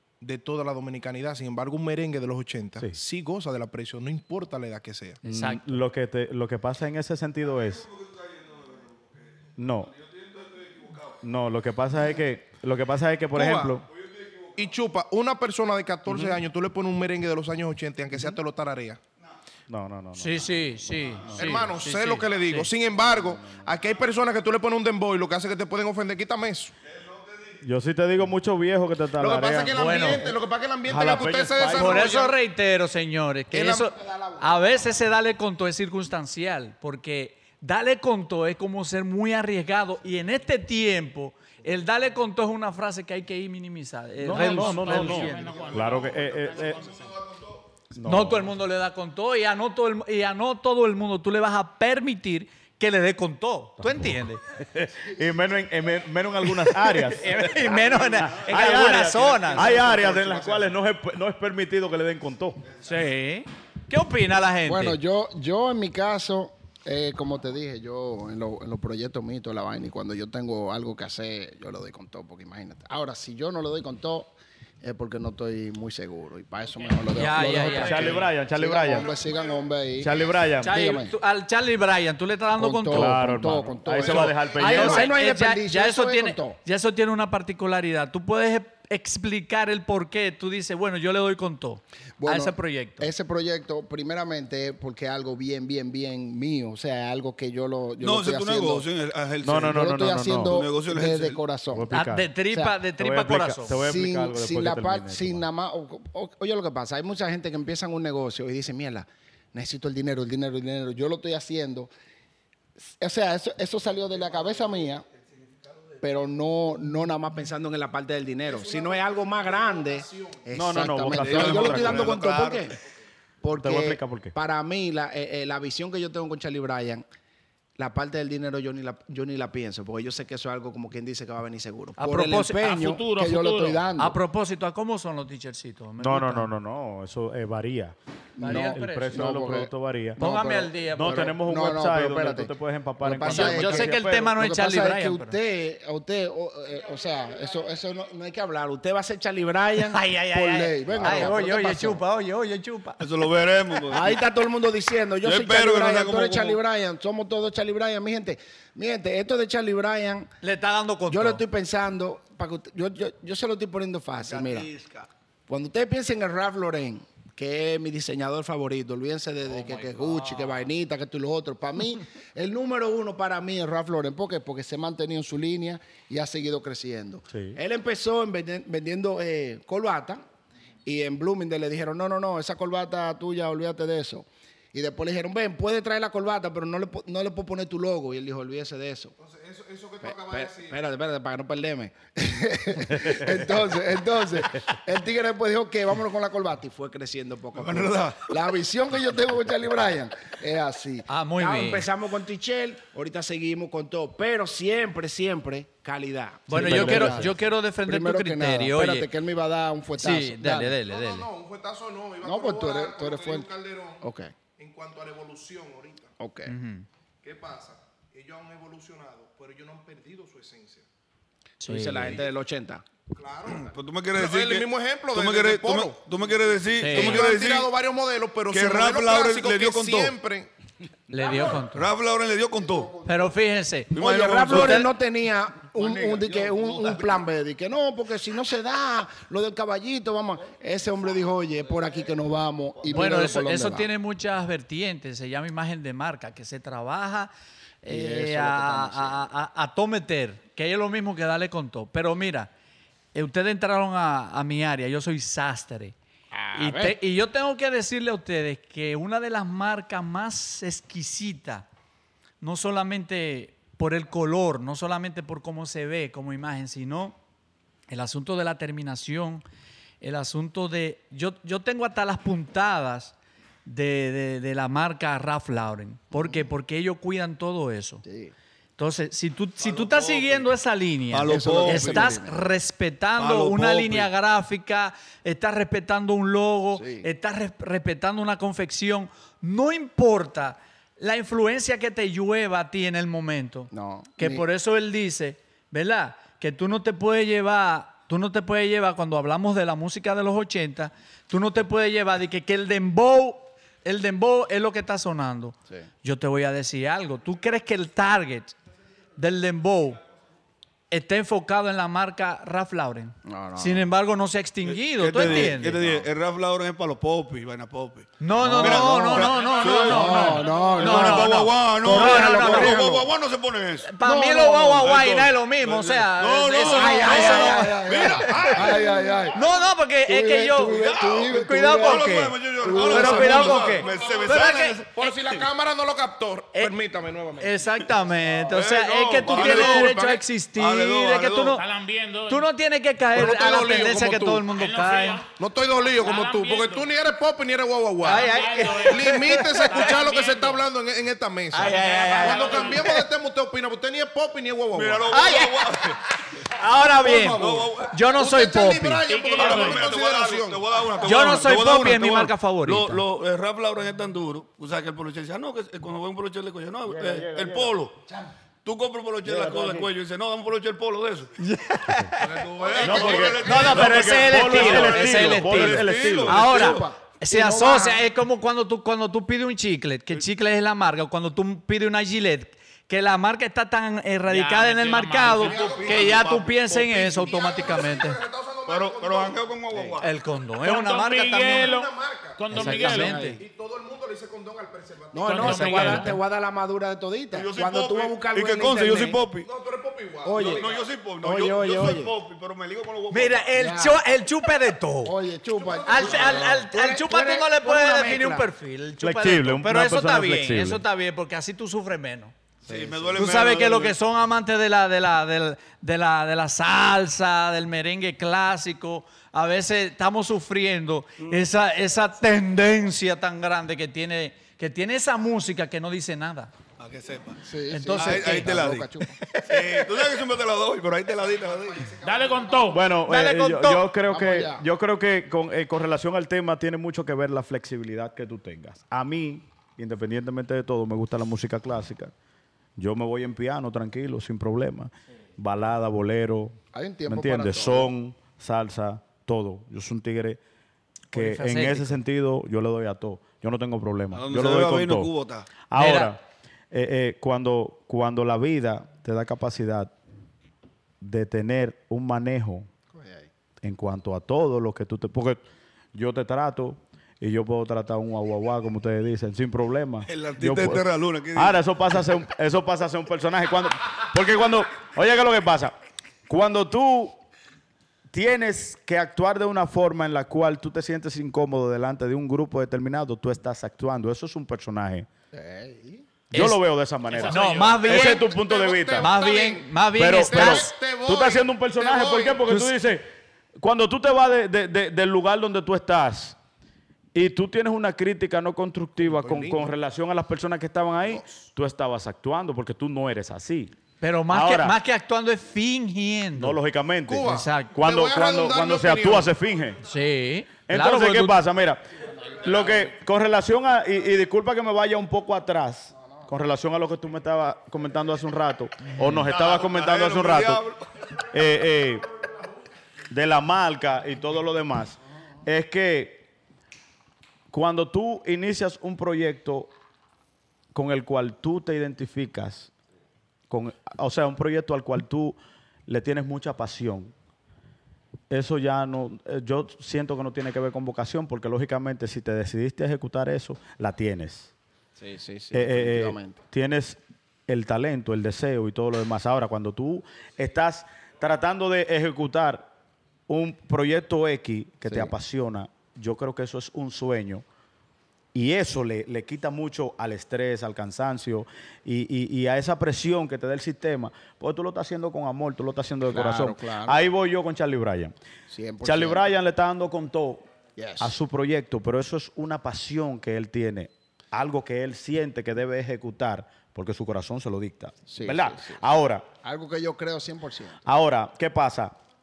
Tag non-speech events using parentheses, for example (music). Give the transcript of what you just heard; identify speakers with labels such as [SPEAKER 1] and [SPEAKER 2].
[SPEAKER 1] de toda la dominicanidad. Sin embargo, un merengue de los 80
[SPEAKER 2] Sí.
[SPEAKER 1] sí, goza del aprecio, no importa la edad que sea.
[SPEAKER 3] Exacto.
[SPEAKER 2] Lo que, te- lo que pasa en ese sentido es. No. No, lo que pasa es que, lo que, pasa es que por
[SPEAKER 1] Cuba,
[SPEAKER 2] ejemplo.
[SPEAKER 1] Y chupa, una persona de 14 años, tú le pones un merengue de los años 80, y aunque sea te lo tararea.
[SPEAKER 2] No, no, no. no.
[SPEAKER 3] Sí, sí, sí. sí,
[SPEAKER 1] Hermano,
[SPEAKER 3] sí,
[SPEAKER 1] sé
[SPEAKER 3] sí,
[SPEAKER 1] lo que le
[SPEAKER 3] sí.
[SPEAKER 1] digo. Sin embargo, aquí hay personas que tú le pones un dembow y lo que hace que te pueden ofender, quítame eso.
[SPEAKER 2] Yo sí te digo mucho viejo que te
[SPEAKER 1] Lo que pasa es que el
[SPEAKER 2] talarean.
[SPEAKER 3] Bueno.
[SPEAKER 1] ambiente, lo que pasa es que el ambiente en el que
[SPEAKER 2] Jalapeño
[SPEAKER 1] usted se
[SPEAKER 2] Spice.
[SPEAKER 1] desarrolla.
[SPEAKER 3] Por eso reitero, señores, que
[SPEAKER 1] Es la-
[SPEAKER 3] eso
[SPEAKER 1] te da la vuelta.
[SPEAKER 3] a veces se dale con todo es circunstancial, porque dale con todo es como ser muy arriesgado y en este tiempo el dale con todo es una frase que hay que ir minimizar. eh,
[SPEAKER 2] No,
[SPEAKER 3] redu-
[SPEAKER 2] no, no, no,
[SPEAKER 3] reduciendo.
[SPEAKER 2] no. Claro que. eh, eh, eh,
[SPEAKER 3] No. todo el mundo le da con todo y a no todo el, mu- y a no todo el mundo tú le vas a permitir que le dé con todo. ¿Tú
[SPEAKER 2] (laughs)
[SPEAKER 3] entiendes? (laughs)
[SPEAKER 2] eh, Y menos en, en- en- menos en algunas áreas.
[SPEAKER 3] y menos en, en
[SPEAKER 2] Hay
[SPEAKER 3] algunas
[SPEAKER 2] áreas-
[SPEAKER 3] zonas.
[SPEAKER 2] Hay áreas en las cuales no es, no es permitido que le den con todo.
[SPEAKER 3] Sí. ¿Qué opina la gente?
[SPEAKER 4] Bueno, yo, yo en mi caso, eh, como te dije, yo en, lo- en los proyectos míos, y toda la vaina, y cuando yo tengo algo que hacer, yo lo doy con todo, porque imagínate. Ahora, si yo no lo doy con todo, es porque no estoy muy seguro, y para eso mejor lo dejo.
[SPEAKER 3] Ya,
[SPEAKER 4] lo
[SPEAKER 3] ya,
[SPEAKER 4] dejo
[SPEAKER 3] ya.
[SPEAKER 4] tranquilo.
[SPEAKER 2] Charlie Bryan, Charlie
[SPEAKER 4] Sigan,
[SPEAKER 2] Bryan.
[SPEAKER 4] hombre, sigan, hombre, ahí.
[SPEAKER 2] Charlie Bryan.
[SPEAKER 3] Charlie-
[SPEAKER 4] dígame.
[SPEAKER 3] tú- al Charlie Bryan, tú le estás dando con, todo.
[SPEAKER 2] Claro,
[SPEAKER 4] con todo,
[SPEAKER 2] hermano.
[SPEAKER 4] con todo.
[SPEAKER 2] Ahí se
[SPEAKER 4] Eso-
[SPEAKER 2] va a dejar
[SPEAKER 4] ahí
[SPEAKER 2] pellejo.
[SPEAKER 4] no- ahí no hay
[SPEAKER 3] Eh, ya,
[SPEAKER 4] desperdicio,
[SPEAKER 3] ya eso
[SPEAKER 4] es
[SPEAKER 3] tiene,
[SPEAKER 4] con todo.
[SPEAKER 3] ya eso tiene una particularidad. Tú puedes e- explicar el por qué. Tú dices, bueno, yo le doy con todo a
[SPEAKER 4] Bueno,
[SPEAKER 3] ese proyecto.
[SPEAKER 4] Ese proyecto, primeramente, porque es algo bien, bien, bien mío. O sea, algo que yo lo, yo lo
[SPEAKER 5] No, ese
[SPEAKER 4] estoy
[SPEAKER 5] es tu
[SPEAKER 4] haciendo-
[SPEAKER 5] negocio. el- el-
[SPEAKER 2] No, no,
[SPEAKER 4] yo
[SPEAKER 2] no,
[SPEAKER 4] lo estoy
[SPEAKER 2] no, no.
[SPEAKER 4] haciendo
[SPEAKER 5] Tu negocio es el
[SPEAKER 4] desde
[SPEAKER 5] Excel.
[SPEAKER 4] corazón.
[SPEAKER 2] Voy a explicar.
[SPEAKER 3] Ah, de tripa,
[SPEAKER 4] O sea,
[SPEAKER 3] de
[SPEAKER 2] te voy a
[SPEAKER 3] tripa
[SPEAKER 2] explicar-
[SPEAKER 3] corazón.
[SPEAKER 2] te voy a explicar
[SPEAKER 4] sin,
[SPEAKER 2] algo después
[SPEAKER 4] sin
[SPEAKER 2] que
[SPEAKER 4] la
[SPEAKER 2] termine
[SPEAKER 4] par-
[SPEAKER 2] esto,
[SPEAKER 4] sin
[SPEAKER 2] mano.
[SPEAKER 4] nada más. o- o- Oye, lo que pasa, hay mucha gente que empieza un negocio y dice, mierda, necesito el dinero, el dinero, el dinero. Yo lo estoy haciendo. O sea, eso, eso salió de la cabeza mía, pero no, no nada más pensando en la parte del dinero, sino es algo más grande.
[SPEAKER 2] No, no, no,
[SPEAKER 4] Exactamente.
[SPEAKER 2] vocación
[SPEAKER 4] Yo-
[SPEAKER 2] es
[SPEAKER 4] Yo lo
[SPEAKER 2] otra
[SPEAKER 4] estoy dando
[SPEAKER 5] cosa.
[SPEAKER 4] con todo. ¿Por
[SPEAKER 5] Claro.
[SPEAKER 4] qué? Porque
[SPEAKER 2] Te voy a explicar por qué.
[SPEAKER 4] para mí, la, eh, eh, la visión que yo tengo con Charlie Bryan, la parte del dinero yo ni la, yo ni la pienso, porque yo sé que eso es algo como quien dice que va a venir seguro.
[SPEAKER 3] A
[SPEAKER 4] por el
[SPEAKER 3] propósito- a
[SPEAKER 4] empeño
[SPEAKER 6] futuro, a
[SPEAKER 4] que yo le
[SPEAKER 6] futuro.
[SPEAKER 4] estoy dando.
[SPEAKER 3] A propósito, ¿a cómo son los teachercitos? Me
[SPEAKER 2] No, no,
[SPEAKER 3] gusta.
[SPEAKER 2] no, no, no. Eso eh, varía.
[SPEAKER 3] Varía el
[SPEAKER 2] el
[SPEAKER 3] precio.
[SPEAKER 2] precio de los
[SPEAKER 4] porque-
[SPEAKER 2] productos varía.
[SPEAKER 3] No, Póngame al día,
[SPEAKER 2] No, tenemos un website
[SPEAKER 4] pero
[SPEAKER 2] donde
[SPEAKER 4] espérate.
[SPEAKER 2] tú te puedes empapar
[SPEAKER 4] Lo
[SPEAKER 2] en
[SPEAKER 4] que pasa
[SPEAKER 2] cuanto-
[SPEAKER 4] es
[SPEAKER 3] Yo sé que el
[SPEAKER 2] pero-
[SPEAKER 3] tema no
[SPEAKER 4] lo
[SPEAKER 3] es
[SPEAKER 4] que
[SPEAKER 3] Charlie
[SPEAKER 4] pasa es que
[SPEAKER 3] Bryan. pero-
[SPEAKER 4] usted, a usted, o, eh, o sea, eso, eso no, no hay que hablar. Usted va a ser Charlie Bryan
[SPEAKER 3] (laughs) Ay, ay, ay.
[SPEAKER 4] por
[SPEAKER 3] ay.
[SPEAKER 4] ley. Venga,
[SPEAKER 3] Ay,
[SPEAKER 4] venga,
[SPEAKER 3] oye,
[SPEAKER 4] ¿qué
[SPEAKER 3] oye,
[SPEAKER 4] pasó?
[SPEAKER 3] chupa, oye, oye, chupa.
[SPEAKER 5] Eso lo veremos. pues.
[SPEAKER 4] Ahí está todo el mundo diciendo, yo,
[SPEAKER 5] Yo
[SPEAKER 4] soy
[SPEAKER 5] espero
[SPEAKER 4] Charlie
[SPEAKER 5] que no sea
[SPEAKER 4] Bryan, tú
[SPEAKER 5] como-
[SPEAKER 4] eres Charlie
[SPEAKER 5] como-
[SPEAKER 4] Bryan, somos todos Charlie Bryan. Mi gente, mi gente, esto de Charlie Bryan,
[SPEAKER 3] Le está dando con
[SPEAKER 4] yo
[SPEAKER 3] todo.
[SPEAKER 4] lo estoy pensando, para que usted- yo, yo, yo se lo estoy poniendo fácil, mira. Cuando ustedes piensen en Ralph Lauren, que es mi diseñador favorito, olvídense de, de que, que Gucci, que vainita, que tú y lo otro. Para mí, el número uno para mí es Ralph Lauren. ¿Por qué? Porque se ha mantenido en su línea y ha seguido creciendo.
[SPEAKER 2] Sí.
[SPEAKER 4] Él empezó en vende- vendiendo eh, corbata y en Bloomingdale le dijeron, no, no, no, esa corbata tuya, olvídate de eso. Y después le dijeron, ven, puede traer la corbata, pero no le, po- no le puedo poner tu logo. Y él dijo, olvídese de eso.
[SPEAKER 1] Eso, que tú
[SPEAKER 4] Espera- Espérate, espérate, para que no perderme. (laughs) entonces, entonces, el tigre después dijo, ok, vámonos con la corbata y fue creciendo poco a poco. La visión que yo tengo con Charlie Bryan es así.
[SPEAKER 3] Ah, muy
[SPEAKER 4] Ya
[SPEAKER 3] bien.
[SPEAKER 4] Empezamos con Tichel, ahorita seguimos con todo, pero siempre, siempre, calidad.
[SPEAKER 3] Bueno,
[SPEAKER 4] Siempre
[SPEAKER 3] yo quiero,
[SPEAKER 4] calidad.
[SPEAKER 3] yo quiero defender
[SPEAKER 4] Primero
[SPEAKER 3] tu
[SPEAKER 4] que nada,
[SPEAKER 3] criterio. oye.
[SPEAKER 4] espérate, que él me iba a dar un fuetazo.
[SPEAKER 3] sí, dale, dale, dale.
[SPEAKER 1] No, no, un fuetazo no. Iba
[SPEAKER 4] No,
[SPEAKER 1] a
[SPEAKER 4] pues tú eres-
[SPEAKER 1] corroborar
[SPEAKER 4] tú eres
[SPEAKER 1] lo que dijo
[SPEAKER 4] fuerte.
[SPEAKER 1] Calderón
[SPEAKER 4] Ok,
[SPEAKER 1] En cuanto a la evolución ahorita,
[SPEAKER 4] ok.
[SPEAKER 1] ¿qué pasa? Ellos han evolucionado, pero ellos no han perdido su esencia.
[SPEAKER 4] Eso dice la gente del 80.
[SPEAKER 1] Claro.
[SPEAKER 5] Pues tú me quieres
[SPEAKER 1] Pero
[SPEAKER 5] decir
[SPEAKER 1] el
[SPEAKER 5] que-
[SPEAKER 1] mismo ejemplo
[SPEAKER 5] tú
[SPEAKER 1] de-
[SPEAKER 5] me
[SPEAKER 1] de- de
[SPEAKER 5] quieres- tú me-
[SPEAKER 1] Polo.
[SPEAKER 5] Tú me quieres decir,
[SPEAKER 3] Sí.
[SPEAKER 5] tú me
[SPEAKER 1] Ellos han
[SPEAKER 5] quieres decir,
[SPEAKER 1] tirado varios modelos, pero
[SPEAKER 5] que
[SPEAKER 1] su
[SPEAKER 5] Ralph
[SPEAKER 1] modelo
[SPEAKER 5] Lauren
[SPEAKER 1] clásico
[SPEAKER 5] le dio
[SPEAKER 1] que
[SPEAKER 5] con todo.
[SPEAKER 1] siempre
[SPEAKER 3] Le dio con todo.
[SPEAKER 5] Ralph Lauren le dio con todo.
[SPEAKER 3] Pero fíjense,
[SPEAKER 5] Me
[SPEAKER 4] Oye,
[SPEAKER 5] imagino
[SPEAKER 4] Ralph
[SPEAKER 5] como-
[SPEAKER 4] Lauren no tenía un, un, di que un- un plan B. di que no, porque si no se da lo del caballito, vamos. a-". Ese hombre dijo, oye, es por aquí que nos vamos. Y
[SPEAKER 3] Bueno,
[SPEAKER 4] míralo
[SPEAKER 3] eso,
[SPEAKER 4] por dónde
[SPEAKER 3] eso
[SPEAKER 4] va.
[SPEAKER 3] tiene muchas vertientes. Se llama imagen de marca, que se trabaja eh,
[SPEAKER 4] eso es lo que
[SPEAKER 3] a,
[SPEAKER 4] estamos
[SPEAKER 3] a- a- a tometer, que es lo mismo que darle con todo. Pero mira, eh, ustedes entraron a, a mi área, yo soy sastre. Y, te- y yo tengo que decirle a ustedes que una de las marcas más exquisitas, no solamente por el color, no solamente por cómo se ve como imagen, sino el asunto de la terminación, el asunto de... Yo, yo tengo hasta las puntadas de, de- de la marca Ralph Lauren. ¿Por qué? Porque ellos cuidan todo eso.
[SPEAKER 4] Sí.
[SPEAKER 3] Entonces, si tú, si tú estás siguiendo esa línea,
[SPEAKER 5] A lo
[SPEAKER 4] Eso es lo que
[SPEAKER 3] estás
[SPEAKER 4] estoy
[SPEAKER 3] respetando
[SPEAKER 5] A lo
[SPEAKER 3] una
[SPEAKER 5] popi.
[SPEAKER 3] línea gráfica, estás respetando un logo,
[SPEAKER 4] Sí.
[SPEAKER 3] estás res- respetando una confección, no importa la influencia que te llueva a ti en el momento.
[SPEAKER 4] No,
[SPEAKER 3] Que
[SPEAKER 4] ni-
[SPEAKER 3] por eso él dice, ¿verdad? Que tú no te puedes llevar, tú no te puedes llevar, cuando hablamos de la música de los 80, tú no te puedes llevar de que, que el dembow, el dembow es lo que está sonando.
[SPEAKER 4] Sí.
[SPEAKER 3] Yo te voy a decir algo. ¿Tú crees que el target del dembow está enfocado en la marca Ralph Lauren?
[SPEAKER 4] No, no.
[SPEAKER 3] Sin embargo, no se ha extinguido.
[SPEAKER 5] ¿Qué
[SPEAKER 3] ¿Tú
[SPEAKER 5] te dije?
[SPEAKER 3] entiendes?
[SPEAKER 5] ¿Qué te dije? El Ralph Lauren es para los popis, vaina popis.
[SPEAKER 3] No, no,
[SPEAKER 5] Mira,
[SPEAKER 3] no, no,
[SPEAKER 5] mira,
[SPEAKER 3] no, no, no,
[SPEAKER 5] sí.
[SPEAKER 3] no, no,
[SPEAKER 4] No, no,
[SPEAKER 3] no, no,
[SPEAKER 5] Guau, guau,
[SPEAKER 3] no.
[SPEAKER 5] guau, no,
[SPEAKER 3] Corríjalo,
[SPEAKER 5] guau, guau,
[SPEAKER 3] corríjalo.
[SPEAKER 5] guau, guau, no se pone eso.
[SPEAKER 3] Para mí lo guau guau guau y nada es lo mismo, o sea,
[SPEAKER 5] No, no,
[SPEAKER 3] eso
[SPEAKER 5] no,
[SPEAKER 4] Ay, ay,
[SPEAKER 3] eso
[SPEAKER 4] ay,
[SPEAKER 3] no.
[SPEAKER 4] ay, ay,
[SPEAKER 5] Mira,
[SPEAKER 4] ay, ay, ay.
[SPEAKER 3] No, no, porque es que
[SPEAKER 4] vives,
[SPEAKER 3] yo
[SPEAKER 4] tú vives, tú vives, tú
[SPEAKER 3] cuidado
[SPEAKER 4] vives.
[SPEAKER 3] con
[SPEAKER 5] No lo
[SPEAKER 3] qué.
[SPEAKER 5] sabemos, yo- yo- no lo
[SPEAKER 3] Pero
[SPEAKER 5] sabemos,
[SPEAKER 3] cuidado
[SPEAKER 5] no lo
[SPEAKER 3] con qué.
[SPEAKER 5] sabemos. Me- se me
[SPEAKER 3] Pero
[SPEAKER 5] salen
[SPEAKER 3] es
[SPEAKER 5] las-
[SPEAKER 1] Por si la cámara no lo captó,
[SPEAKER 3] Eh,
[SPEAKER 1] permítame nuevamente.
[SPEAKER 3] que exactamente, o sea,
[SPEAKER 5] Eh, no,
[SPEAKER 3] es que tú
[SPEAKER 5] vale
[SPEAKER 3] tienes
[SPEAKER 5] dos,
[SPEAKER 3] derecho
[SPEAKER 5] vale-
[SPEAKER 3] a existir,
[SPEAKER 5] vale dos,
[SPEAKER 3] es que
[SPEAKER 5] vale
[SPEAKER 3] tú no
[SPEAKER 5] dos.
[SPEAKER 6] Están viendo.
[SPEAKER 3] tú no tienes que caer
[SPEAKER 1] Pero no te
[SPEAKER 3] a la
[SPEAKER 1] dolió
[SPEAKER 3] tendencia
[SPEAKER 1] como
[SPEAKER 3] que
[SPEAKER 1] tú.
[SPEAKER 3] todo el mundo
[SPEAKER 6] Él no
[SPEAKER 3] cae.
[SPEAKER 6] fía.
[SPEAKER 1] No estoy dolido como
[SPEAKER 6] Estaban
[SPEAKER 1] tú, porque
[SPEAKER 6] viendo.
[SPEAKER 1] tú ni eres pop ni eres guau guau guau.
[SPEAKER 3] Ay, ay.
[SPEAKER 1] Limítese a escuchar lo que se está hablando en, en esta mesa.
[SPEAKER 3] Ay, ay, ay, ay.
[SPEAKER 1] Cuando cambiemos de tema, usted opina, usted ni es pop ni es guau guau.
[SPEAKER 5] Mira,
[SPEAKER 1] guau.
[SPEAKER 5] lo
[SPEAKER 3] Ay,
[SPEAKER 5] guau,
[SPEAKER 3] ay.
[SPEAKER 5] guau.
[SPEAKER 3] Ahora bien,
[SPEAKER 5] favor.
[SPEAKER 3] yo no soy
[SPEAKER 1] Usted Charlie
[SPEAKER 3] popi.
[SPEAKER 1] Bryan, porque
[SPEAKER 6] Sí, que
[SPEAKER 1] lo
[SPEAKER 6] yo
[SPEAKER 1] tomamos
[SPEAKER 6] soy.
[SPEAKER 1] en
[SPEAKER 5] Mira, te voy a dar una,
[SPEAKER 1] consideración.
[SPEAKER 5] te voy a dar una, te
[SPEAKER 3] Yo
[SPEAKER 5] voy a
[SPEAKER 3] no
[SPEAKER 5] dar una,
[SPEAKER 3] soy
[SPEAKER 5] te voy a dar
[SPEAKER 3] popi,
[SPEAKER 5] una,
[SPEAKER 3] es
[SPEAKER 5] te
[SPEAKER 3] mi
[SPEAKER 5] voy a dar
[SPEAKER 3] marca
[SPEAKER 5] una.
[SPEAKER 3] favorita.
[SPEAKER 5] Lo, lo, el Ralph Lauren es tan duro. O sea, que el poloche dice, ah, no, que cuando ve un poloche le cuello, no, eh, el polo. Tú compras un poloche de la cola, el cuello, y dices, no, dame un poloche el polo de eso.
[SPEAKER 2] No, porque-
[SPEAKER 3] No, no, pero ese es el
[SPEAKER 2] Polo es
[SPEAKER 3] estilo,
[SPEAKER 2] el
[SPEAKER 3] ese es el
[SPEAKER 2] estilo, Polo es el
[SPEAKER 3] estilo.
[SPEAKER 2] estilo.
[SPEAKER 3] Ahora, se asocia, es como cuando tú, cuando tú pides un chicle, que el chicle es la marca, o cuando tú pides una Gillette, que la marca está tan erradicada
[SPEAKER 6] Ya,
[SPEAKER 3] en el
[SPEAKER 6] metió la
[SPEAKER 3] mercado
[SPEAKER 6] mano.
[SPEAKER 3] que ya tú piensas en eso automáticamente.
[SPEAKER 5] Pero, pero eh, jangueo con guau, guau, guau.
[SPEAKER 3] El condón es
[SPEAKER 6] Con
[SPEAKER 3] una
[SPEAKER 6] Don
[SPEAKER 3] marca también.
[SPEAKER 6] Miguelo.
[SPEAKER 1] Una marca.
[SPEAKER 6] Con Don Miguelo.
[SPEAKER 3] Exactamente.
[SPEAKER 1] Y todo el mundo le dice condón al preservativo.
[SPEAKER 4] No, no, te voy, a dar,
[SPEAKER 6] Exactamente.
[SPEAKER 4] te voy a dar la madura de todita.
[SPEAKER 5] Yo soy
[SPEAKER 4] Cuando tú
[SPEAKER 5] popi.
[SPEAKER 4] vas a buscar
[SPEAKER 5] Y
[SPEAKER 4] algo
[SPEAKER 5] que
[SPEAKER 4] en el
[SPEAKER 5] conste, yo soy
[SPEAKER 4] internet,
[SPEAKER 5] popi.
[SPEAKER 1] No, tú eres pop igual.
[SPEAKER 4] Oye.
[SPEAKER 5] No, yo soy popi. No,
[SPEAKER 4] Oye,
[SPEAKER 5] yo,
[SPEAKER 4] oye,
[SPEAKER 5] yo soy
[SPEAKER 4] oye.
[SPEAKER 5] popi, pero me ligo con los guau, guau.
[SPEAKER 3] Mira, el,
[SPEAKER 4] Ya.
[SPEAKER 3] cho- el chupe de todo.
[SPEAKER 4] Oye, chupa.
[SPEAKER 3] Al, al, al,
[SPEAKER 4] Tú
[SPEAKER 3] al
[SPEAKER 4] eres-
[SPEAKER 3] chupa
[SPEAKER 4] tú
[SPEAKER 3] tú
[SPEAKER 4] eres-
[SPEAKER 3] no le
[SPEAKER 4] tú eres
[SPEAKER 3] puedes
[SPEAKER 4] una
[SPEAKER 3] definir un
[SPEAKER 4] mezcla.
[SPEAKER 3] perfil. el chupa de
[SPEAKER 2] Flexible,
[SPEAKER 3] todo.
[SPEAKER 2] una
[SPEAKER 3] Pero eso está
[SPEAKER 2] persona
[SPEAKER 3] bien,
[SPEAKER 2] flexible.
[SPEAKER 3] eso está bien, porque así tú sufres menos.
[SPEAKER 5] Sí, me duele
[SPEAKER 3] Tú
[SPEAKER 5] menos,
[SPEAKER 3] sabes
[SPEAKER 5] me
[SPEAKER 3] que los
[SPEAKER 5] duele
[SPEAKER 3] que son amantes de la, de la, del- de la, de la salsa, del merengue clásico, a veces estamos sufriendo
[SPEAKER 2] Mm.
[SPEAKER 3] esa, esa tendencia tan grande que tiene, que tiene esa música que no dice nada.
[SPEAKER 5] menos. Para que sepa. Sí,
[SPEAKER 4] Sí, sí.
[SPEAKER 3] Entonces,
[SPEAKER 5] Ahí- ahí te la di.
[SPEAKER 4] boca,
[SPEAKER 5] (laughs)
[SPEAKER 4] chupa.
[SPEAKER 5] tú sabes que siempre te la doy, pero ahí te la di, te la di.
[SPEAKER 6] Dale con todo.
[SPEAKER 2] Bueno,
[SPEAKER 3] Dale
[SPEAKER 2] eh,
[SPEAKER 3] con
[SPEAKER 2] yo,
[SPEAKER 3] todo.
[SPEAKER 2] yo creo que,
[SPEAKER 4] allá.
[SPEAKER 2] yo creo que con, eh, con relación al tema tiene mucho que ver la flexibilidad que tú tengas. A mí, independientemente de todo, me gusta la música clásica. Yo me voy en piano tranquilo, sin problema. Balada, bolero,
[SPEAKER 4] Hay un
[SPEAKER 2] ¿me
[SPEAKER 4] tiempo para
[SPEAKER 2] entiendes?
[SPEAKER 4] todo.
[SPEAKER 2] Son, salsa, todo. Yo soy un tigre que en
[SPEAKER 3] Polifacético.
[SPEAKER 2] ese sentido yo le doy a todo. Yo no tengo problema.
[SPEAKER 5] A donde
[SPEAKER 2] Yo
[SPEAKER 5] se
[SPEAKER 2] le doy
[SPEAKER 5] deba
[SPEAKER 2] con
[SPEAKER 5] vino,
[SPEAKER 2] todo.
[SPEAKER 5] cubo está.
[SPEAKER 3] Mira.
[SPEAKER 2] Ahora, eh, eh, cuando, cuando la vida te da capacidad de tener un manejo en cuanto a todo lo que tú te... Porque yo te trato y yo puedo tratar a un guaguaguá, como ustedes dicen, sin problema.
[SPEAKER 5] (laughs) El artista
[SPEAKER 2] Yo
[SPEAKER 5] de
[SPEAKER 2] puedo-
[SPEAKER 5] Terra Luna, ¿qué dice?
[SPEAKER 2] Ahora, eso pasa a ser un, eso pasa a ser un personaje. Cuando, porque cuando... Oye, ¿qué es lo que pasa? Cuando tú tienes que actuar de una forma en la cual tú te sientes incómodo delante de un grupo determinado, tú estás actuando. Eso es un personaje. Yo
[SPEAKER 3] Es-
[SPEAKER 2] lo veo de esa manera.
[SPEAKER 6] Esa soy
[SPEAKER 3] No,
[SPEAKER 6] yo.
[SPEAKER 3] más bien,
[SPEAKER 2] Ese es tu punto de vista.
[SPEAKER 3] más
[SPEAKER 1] Está
[SPEAKER 3] bien,
[SPEAKER 1] bien.
[SPEAKER 3] más bien
[SPEAKER 2] pero pero
[SPEAKER 3] estás...
[SPEAKER 1] te voy,
[SPEAKER 2] tú estás haciendo un personaje.
[SPEAKER 1] te
[SPEAKER 2] ¿Por qué?
[SPEAKER 1] voy.
[SPEAKER 2] Porque tú dices, cuando tú te vas de- de- de- del lugar donde tú estás y tú tienes una crítica no constructiva con, con relación a las personas que estaban ahí, tú estabas actuando porque tú no eres así.
[SPEAKER 3] Pero más,
[SPEAKER 2] Ahora,
[SPEAKER 3] que, más que actuando es fingiendo.
[SPEAKER 2] No, lógicamente.
[SPEAKER 1] Cuba,
[SPEAKER 3] Exacto.
[SPEAKER 2] Cuando,
[SPEAKER 1] te voy a
[SPEAKER 2] cuando,
[SPEAKER 1] redundar
[SPEAKER 2] cuando
[SPEAKER 1] mi
[SPEAKER 2] se
[SPEAKER 1] opinión.
[SPEAKER 2] actúa, se finge.
[SPEAKER 3] Sí. claro,
[SPEAKER 2] Entonces,
[SPEAKER 3] porque
[SPEAKER 2] ¿qué
[SPEAKER 3] tú-
[SPEAKER 2] pasa? Mira, lo que con relación a, y, y disculpa que me vaya un poco atrás, con relación a lo que tú me estabas comentando hace un rato, o nos estabas comentando hace un rato, (laughs) eh, eh, de la marca y todo lo demás, es que cuando tú inicias un proyecto con el cual tú te identificas, con, o sea, un proyecto al cual tú le tienes mucha pasión, eso ya no, eh, yo siento que no tiene que ver con vocación, porque lógicamente si te decidiste a ejecutar eso, la tienes.
[SPEAKER 4] Sí, sí, sí.
[SPEAKER 2] Eh, eh, eh,
[SPEAKER 4] definitivamente.
[SPEAKER 2] tienes el talento, el deseo y todo lo demás. Ahora, cuando tú estás tratando de ejecutar un proyecto X que te
[SPEAKER 4] Sí.
[SPEAKER 2] apasiona, yo creo que eso es un sueño. Y eso le, le quita mucho al estrés, al cansancio y, y- y a esa presión que te da el sistema. Porque tú lo estás haciendo con amor, tú lo estás haciendo de
[SPEAKER 4] Claro,
[SPEAKER 2] corazón.
[SPEAKER 4] claro.
[SPEAKER 2] Ahí voy yo con Charlie Bryan.
[SPEAKER 4] 100%.
[SPEAKER 2] Charlie Bryan le está dando con todo
[SPEAKER 4] Yes.
[SPEAKER 2] a su proyecto, pero eso es una pasión que él tiene, algo que él siente que debe ejecutar porque su corazón se lo dicta.
[SPEAKER 4] Sí,
[SPEAKER 2] ¿Verdad?
[SPEAKER 4] sí, sí.
[SPEAKER 2] Ahora,
[SPEAKER 4] Algo que yo creo 100%.
[SPEAKER 2] ahora, ¿qué pasa?